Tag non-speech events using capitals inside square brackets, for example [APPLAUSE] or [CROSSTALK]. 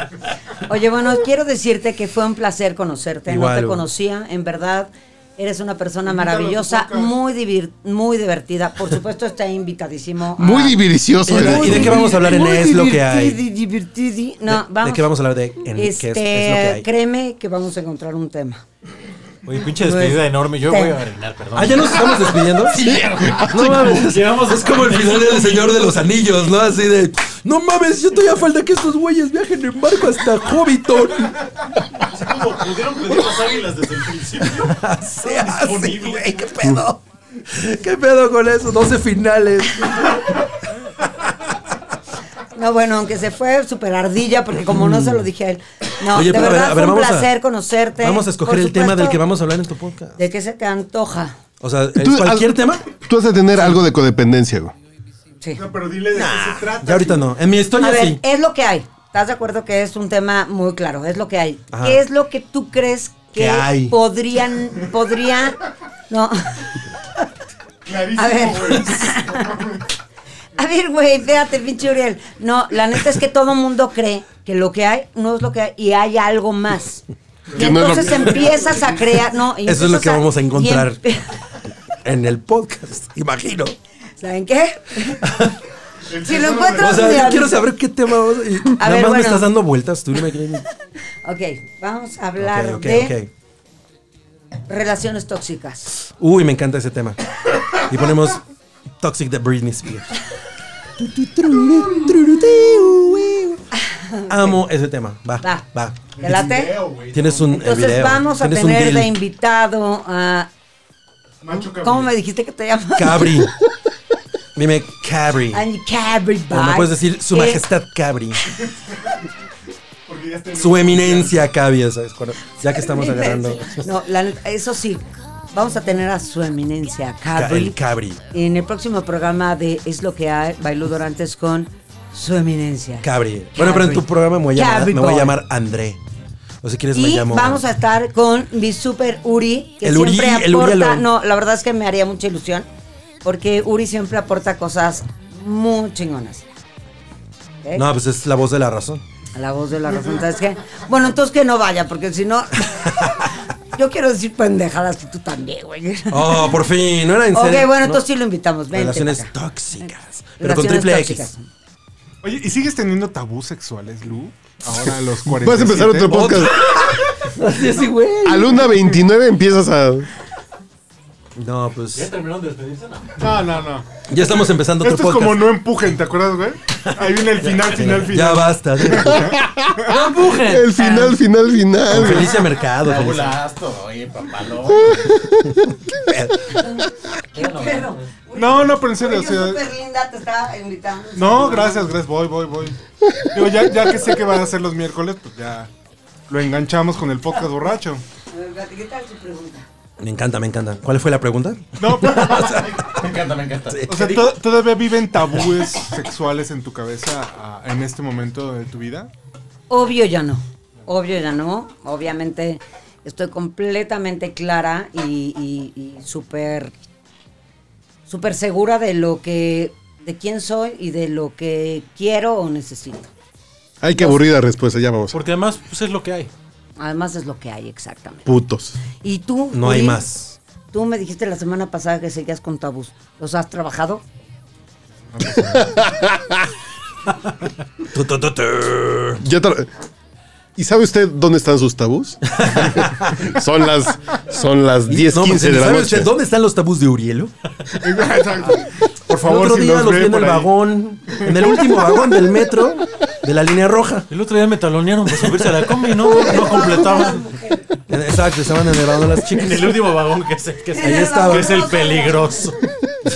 Oye, bueno, quiero decirte que fue un placer conocerte. no Igual, te güey. conocía, en verdad. Eres una persona maravillosa, muy, divir- muy divertida. Por supuesto, está invitadísimo. a- Muy diviricioso. eh. ¿Y de- eres. y de qué vamos a hablar en Muy Es lo que hay? divertidi, divertidi. No, ¿De- de vamos. qué vamos a hablar de- en qué es- este, es lo que hay? Créeme que vamos a encontrar un tema. Oye, pinche despedida enorme. Yo voy a orinar, perdón. Ah, ya nos estamos despidiendo. no mames. Llevamos- Pues es como el final del Señor de los Anillos, ¿no? Así de. No mames, yo todavía falta que estos güeyes viajen en barco hasta Hobbiton. como pudieron pedir las águilas desde el principio. Se hace, güey. ¿Qué pedo? ¿Qué pedo con eso? 12 finales. No, bueno, aunque se fue súper ardilla, porque como no se lo dije a él. No, Oye, de pero a ver, verdad a ver, fue un vamos a- placer conocerte. Vamos a escoger Por el tema del supuesto, que vamos a hablar en tu podcast. ¿De qué se te antoja? O sea, Tú- ¿es cualquier al- tema. Tú vas a tener algo de codependencia, güey. Sí. No, pero dile de qué se trata. Ya ahorita no. En mi A historia ver, sí. es lo que hay. ¿Estás de acuerdo que es un tema muy claro? Es lo que hay. Ajá. ¿Qué es lo que tú crees que ¿Qué hay? podrían, podría, no, Clarísimo, A ver. güey. [LAUGHS] a ver, güey, fíjate, pinche Uriel. No, la neta es que todo mundo cree que lo que hay no es lo que hay y hay algo más. Y Que no es lo entonces que- empiezas a crear, no. y Eso es lo empiezas que vamos a y encontrar empe- en el podcast, imagino. [LAUGHS] ¿Saben qué? El Si lo tesoro encuentras- O sea, Mira, yo quiero saber qué tema vamos a... y nada ver, más me bueno. estás dando vueltas, tú no [LAUGHS] me crees. Ok, vamos a hablar Ok, ok, de ok. relaciones tóxicas. Uy, me encanta ese tema. Y ponemos Toxic de Britney Spears. Amo ese tema. Va, Va. va. ¿Te late? video, güey. Tienes un eh, Entonces video, vamos a tienes un tener deal. de invitado a... Macho cabrío. ¿Cómo me dijiste que te llamas? [LAUGHS] Cabri. Dime Cabri. And Cabri O me puedes decir su Eh, majestad Cabri. Porque ya está en- Su eminencia Cabri, eso es correcto. Ya que [LAUGHS] estamos agarrando No, la neta, eso sí. Vamos a tener a su eminencia, ca- Cabri. el Cabri. en el próximo programa de Es lo que hay, Bailú Dorantes con su eminencia. Cabri. Bueno, pero en tu programa me voy a llamar, Cabri me voy a boy. llamar André. O si quieres me Y llamo. vamos a estar con mi super Uri, que El Uri, siempre el Uri aporta. Alon. no, la verdad es que me haría mucha ilusión, porque Uri siempre aporta cosas muy chingonas. ¿Ok? No, pues es la voz de la razón. A La voz de la razón, ¿sabes qué? Bueno, entonces que no vaya, porque si [LAUGHS] no. yo quiero decir pendejadas y tú también, güey. Oh, por fin, no era en ok, serio. bueno, No. entonces sí lo invitamos. Vente Relaciones para acá. tóxicas. Pero con Relaciones triple tóxicas. X. Oye, ¿y sigues teniendo tabús sexuales, Lu? Ahora a los 40. Vas a empezar otro podcast. [LAUGHS] Así es, güey. A la 29 empiezas a. No, pues. terminaron de despedirse? No, No. no, no. Ya estamos empezando otro Esto es podcast. como no empujen, ¿te acuerdas, güey? Ahí viene el final, final, final. Ya basta. sí. El final, final, final. güey. Felicia Mercado. Felicia. oye, papalo. Pero, No, no, pero en serio, yo o sea, súper linda te estaba invitando. No, gracias, gracias, voy, voy, voy. Digo, ya, ya que sé que van a ser los miércoles, pues ya lo enganchamos con el podcast borracho. A ver, ¿Qué tal su pregunta? Me encanta, me encanta. ¿Cuál fue la pregunta? No, pero, [LAUGHS] o sea, Me encanta, me encanta. o sea, to- ¿todavía viven tabúes sexuales en tu cabeza ah, en este momento de tu vida? Obvio ya no. Obvio ya no. Obviamente estoy completamente clara y, y- y súper súper segura de lo que de quién soy y de lo que quiero o necesito. Ay, qué aburrida respuesta, ya vamos. Porque además, pues es lo que hay. Además es lo que hay exactamente. Putos. Y tú No hay Uri, más. Tú me dijiste la semana pasada que seguías con tabús. ¿Los has trabajado? Tu, tu, tu, tu. Ya tra- ¿Y sabe usted dónde están sus tabús? [LAUGHS] son las son las 10, No, pues, 15 de la ¿sabe noche. [LAUGHS] usted dónde están los tabús de Urielo? Exacto. Por el favor, otro si día nos los ven vi en por el ahí. vagón, en el último vagón del metro de la línea roja. El otro día me talonearon por subirse a la combi, ¿no? No completaban. Exacto, estaban enredando las chicas. En el último vagón que es el, que es, Ahí estaba. que es el peligroso.